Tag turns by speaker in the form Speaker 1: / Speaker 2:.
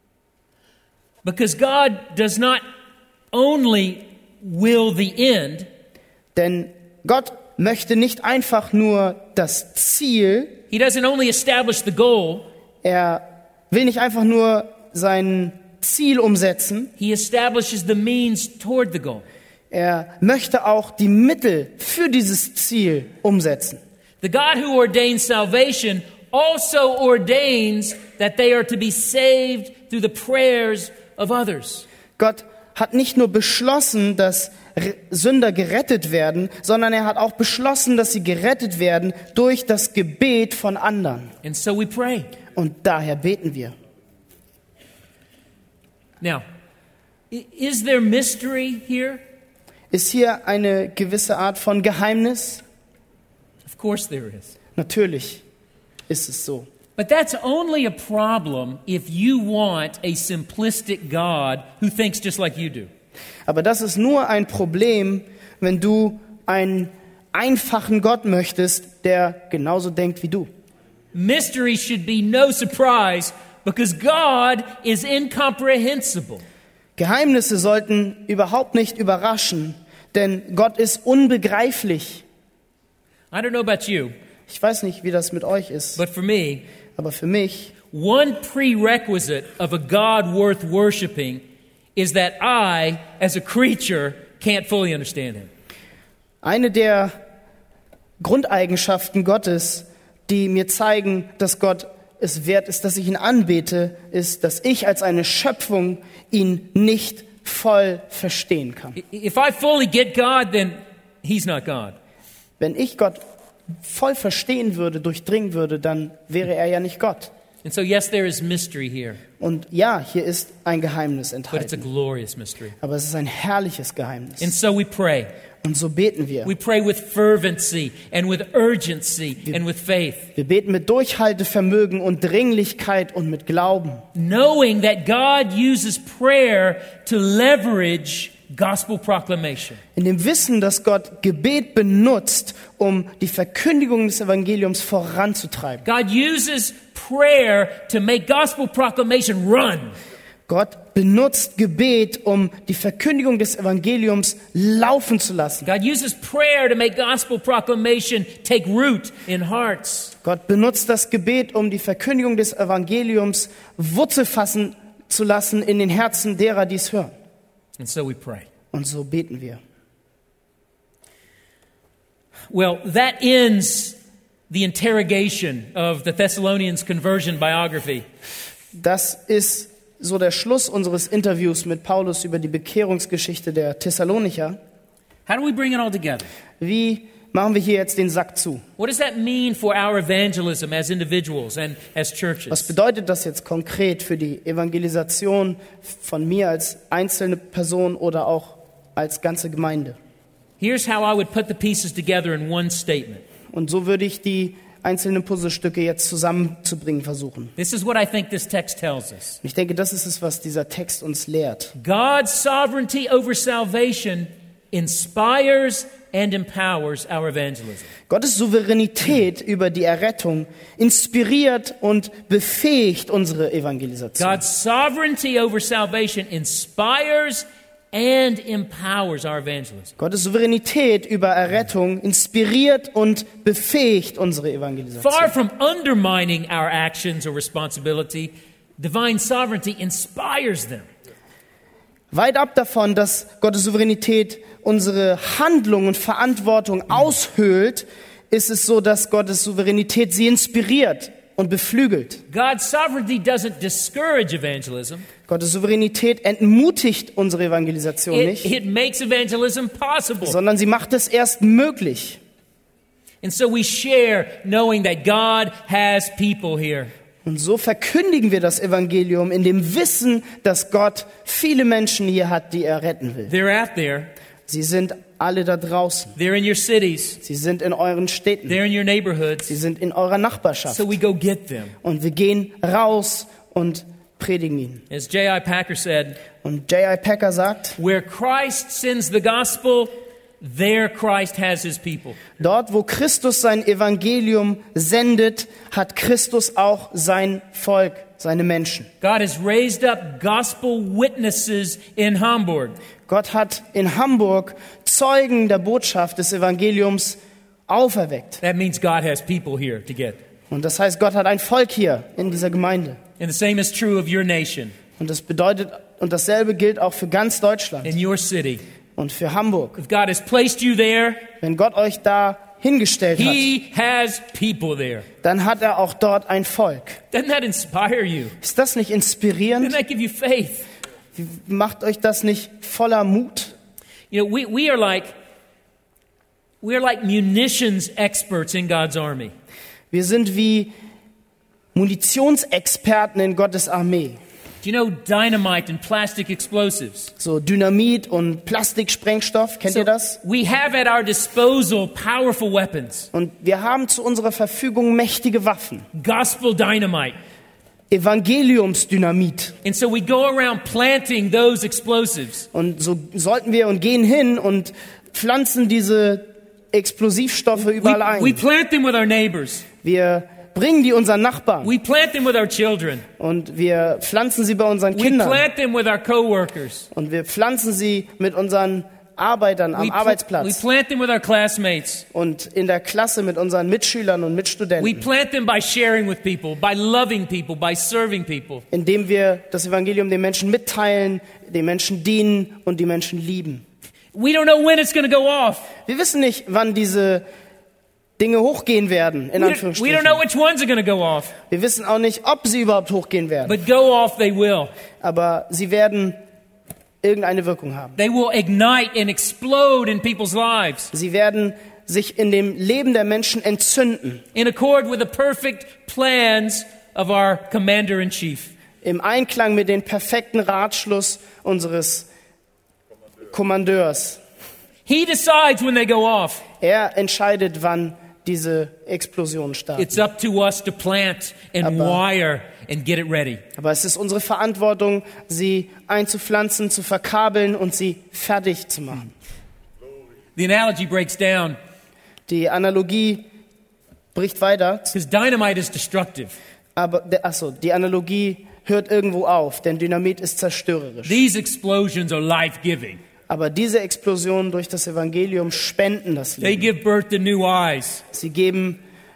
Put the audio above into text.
Speaker 1: Because God does not only will the end,
Speaker 2: Denn Gott möchte nicht einfach nur das Ziel,
Speaker 1: He doesn't only establish the goal,
Speaker 2: er will nicht einfach nur sein Ziel umsetzen,
Speaker 1: He establishes the means toward the goal.
Speaker 2: er möchte auch die Mittel für dieses Ziel umsetzen.
Speaker 1: The God who ordains salvation also ordains that they are to be saved through the prayers of others.
Speaker 2: Gott hat nicht nur beschlossen, dass R- Sünder gerettet werden, sondern er hat auch beschlossen, dass sie gerettet werden durch das Gebet von anderen.
Speaker 1: And so we pray.
Speaker 2: Und daher beten wir.
Speaker 1: Now, i- is there mystery here?
Speaker 2: Ist hier eine gewisse Art von Geheimnis?
Speaker 1: Of course there is.
Speaker 2: Natürlich ist es so.
Speaker 1: But that's only a problem if you want a simplistic God who thinks just like you do.
Speaker 2: Aber das ist nur ein Problem, wenn du einen einfachen Gott möchtest, der genauso denkt wie du.
Speaker 1: Mystery should be no surprise because God is incomprehensible.
Speaker 2: Geheimnisse sollten überhaupt nicht überraschen, denn Gott ist unbegreiflich.
Speaker 1: I don't know about you,
Speaker 2: Ich weiß nicht, wie das mit euch ist,
Speaker 1: But for me,
Speaker 2: aber für mich
Speaker 1: one prerequisite of a God worth worshiping is that I, as a creature, can't fully understand him.
Speaker 2: eine der Grundeigenschaften Gottes, die mir zeigen, dass Gott es wert ist, dass ich ihn anbete, ist, dass ich als eine Schöpfung ihn nicht voll verstehen kann.
Speaker 1: I- If I fully get God, then he's not God.
Speaker 2: Wenn ich Gott voll verstehen würde, durchdringen würde, dann wäre er ja nicht Gott.
Speaker 1: And so, yes, there is mystery here,
Speaker 2: Und ja, hier ist ein Geheimnis
Speaker 1: but it's a
Speaker 2: enthalten.
Speaker 1: glorious mystery.
Speaker 2: Aber es ist ein herrliches
Speaker 1: And
Speaker 2: Geheimnis.
Speaker 1: so we pray.
Speaker 2: Und so beten wir.
Speaker 1: We pray with fervency and with urgency and with faith,
Speaker 2: Wir beten mit Durchhaltevermögen und Dringlichkeit und mit Glauben.
Speaker 1: knowing that God uses prayer to leverage gospel proclamation.
Speaker 2: In dem Wissen, dass Gott Gebet benutzt, um die Verkündigung des Evangeliums voranzutreiben.
Speaker 1: God uses prayer to make gospel proclamation run.
Speaker 2: Gott benutzt Gebet, um die Verkündigung des Evangeliums laufen zu lassen.
Speaker 1: God uses prayer to make gospel proclamation take root in hearts.
Speaker 2: Gott benutzt das Gebet, um die Verkündigung des Evangeliums Wurzel fassen zu lassen in den Herzen derer, die es hören.
Speaker 1: And so we pray.
Speaker 2: Und so beten wir.
Speaker 1: Well, that ends the interrogation of the Thessalonians conversion biography.
Speaker 2: Das ist so der Schluss unseres Interviews mit Paulus über die Bekehrungsgeschichte der Thessalonicher.
Speaker 1: How do we bring it all together?
Speaker 2: Wie machen wir hier jetzt den Sack zu?
Speaker 1: What does that mean for our evangelism as individuals and as
Speaker 2: Was
Speaker 1: churches?
Speaker 2: bedeutet das jetzt konkret für die Evangelisation von mir als einzelne Person oder auch als ganze Gemeinde?
Speaker 1: Here's how I would put the pieces together in one statement.
Speaker 2: Und so würde ich die einzelnen Puzzlestücke jetzt zusammenzubringen versuchen. Und
Speaker 1: This is what I think this text tells us
Speaker 2: ich denke, das ist es, was dieser Text uns lehrt.
Speaker 1: God's sovereignty over salvation inspires and empowers our evangelism.
Speaker 2: Gottes Souveränität über die Errettung inspiriert und befähigt unsere Evangelisation.
Speaker 1: God's sovereignty over salvation inspires and empowers our evangelism.
Speaker 2: Gottes Souveränität über Errettung inspiriert und befähigt unsere Evangelisation.
Speaker 1: Far from undermining our actions or responsibility, divine sovereignty inspires them.
Speaker 2: Weit ab davon, dass Gottes Souveränität unsere Handlung und Verantwortung aushöhlt, ist es so, dass Gottes Souveränität sie inspiriert und beflügelt.
Speaker 1: God's sovereignty doesn't discourage evangelism.
Speaker 2: Gottes Souveränität entmutigt unsere Evangelisation
Speaker 1: It,
Speaker 2: nicht,
Speaker 1: it makes evangelism possible.
Speaker 2: sondern sie macht es erst möglich.
Speaker 1: And so we share knowing that God has people here.
Speaker 2: Und so verkündigen wir das Evangelium in dem Wissen, dass Gott viele Menschen hier hat, die er retten will.
Speaker 1: They're out there.
Speaker 2: Sie sind alle da draußen.
Speaker 1: They're in your cities.
Speaker 2: Sie sind in euren Städten.
Speaker 1: They're in your neighborhoods.
Speaker 2: Sie sind in eurer Nachbarschaft.
Speaker 1: So we go get them.
Speaker 2: Und wir gehen raus und predigen ihn.
Speaker 1: As J.I. Packer said,
Speaker 2: Und J.I. Packer sagt,
Speaker 1: where Christ sends the gospel, there Christ has his people.
Speaker 2: dort wo Christus sein Evangelium sendet, hat Christus auch sein Volk, seine Menschen.
Speaker 1: God has raised up gospel witnesses in Hamburg.
Speaker 2: Gott hat in Hamburg Zeugen der Botschaft des Evangeliums auferweckt.
Speaker 1: That means God has people here to get.
Speaker 2: Und das heißt, Gott hat ein Volk hier in dieser Gemeinde.
Speaker 1: And the same is true of your nation
Speaker 2: Und das bedeutet, und dasselbe gilt auch für ganz Deutschland
Speaker 1: and your city.
Speaker 2: und für Hamburg.
Speaker 1: If God has placed you there,
Speaker 2: Wenn Gott euch da hingestellt hat,
Speaker 1: He has people there.
Speaker 2: dann hat er auch dort ein Volk.
Speaker 1: Doesn't that inspire you?
Speaker 2: Ist das nicht inspirierend?
Speaker 1: Doesn't that give you faith?
Speaker 2: Macht euch das nicht voller Mut?
Speaker 1: You know, we, we are like we are like munitions experts in God's army.
Speaker 2: Wir sind wie Munitionsexperten in Gottes Armee.
Speaker 1: Do you know dynamite and plastic explosives?
Speaker 2: So Dynamit und Plastiksprengstoff, kennt ihr das?
Speaker 1: we have at our disposal powerful weapons.
Speaker 2: Und wir haben zu unserer Verfügung mächtige Waffen.
Speaker 1: Gospel dynamite.
Speaker 2: Evangeliumsdynamit.
Speaker 1: And so we go around planting those explosives.
Speaker 2: Und so sollten wir und gehen hin und pflanzen diese Explosivstoffe
Speaker 1: We,
Speaker 2: überall
Speaker 1: we
Speaker 2: ein.
Speaker 1: plant them with our neighbors.
Speaker 2: Wir bringen die unseren Nachbarn
Speaker 1: We plant them with our children.
Speaker 2: und wir pflanzen sie bei unseren
Speaker 1: We
Speaker 2: Kindern
Speaker 1: plant them with our coworkers.
Speaker 2: und wir pflanzen sie mit unseren Arbeitern am
Speaker 1: We, pl- we
Speaker 2: Arbeitsplatz
Speaker 1: plant them with our classmates.
Speaker 2: und in der Klasse mit unseren Mitschülern und
Speaker 1: We
Speaker 2: Mitstudenten,
Speaker 1: plant them by sharing with people, by loving people, by serving people.
Speaker 2: indem wir das Evangelium den Menschen mitteilen, den Menschen dienen und die Menschen lieben.
Speaker 1: We don't know when it's going to go off.
Speaker 2: Wir wissen nicht, wann diese Dinge hochgehen werden, in
Speaker 1: We don't, we don't
Speaker 2: Anführungsstrichen.
Speaker 1: know which ones are going to go off,
Speaker 2: Wir wissen auch nicht, ob sie überhaupt hochgehen werden,
Speaker 1: but go off they will.
Speaker 2: aber sie werden irgendeine Wirkung haben.
Speaker 1: They will ignite and explode in people's lives
Speaker 2: Sie werden sich in dem Leben der Menschen entzünden,
Speaker 1: in accord with the perfect plans of our commander in chief.
Speaker 2: im Einklang mit dem perfekten Ratschluss unseres Kommandeurs.
Speaker 1: He decides when they go off.
Speaker 2: Er entscheidet, wann diese Explosion startet.
Speaker 1: It's up to us to plant and
Speaker 2: Aber-
Speaker 1: wire and get it ready.
Speaker 2: Aber es ist unsere Verantwortung, sie einzupflanzen, zu verkabeln und sie fertig zu machen.
Speaker 1: The analogy breaks down
Speaker 2: Die Analogie bricht weiter,
Speaker 1: because dynamite is destructive.
Speaker 2: aber der- ach so, die Analogie hört irgendwo auf, denn Dynamit ist zerstörerisch.
Speaker 1: These explosions are life giving.
Speaker 2: Aber diese Explosionen durch das Evangelium spenden das
Speaker 1: They
Speaker 2: Leben.
Speaker 1: give birth to new eyes.
Speaker 2: Sie geben,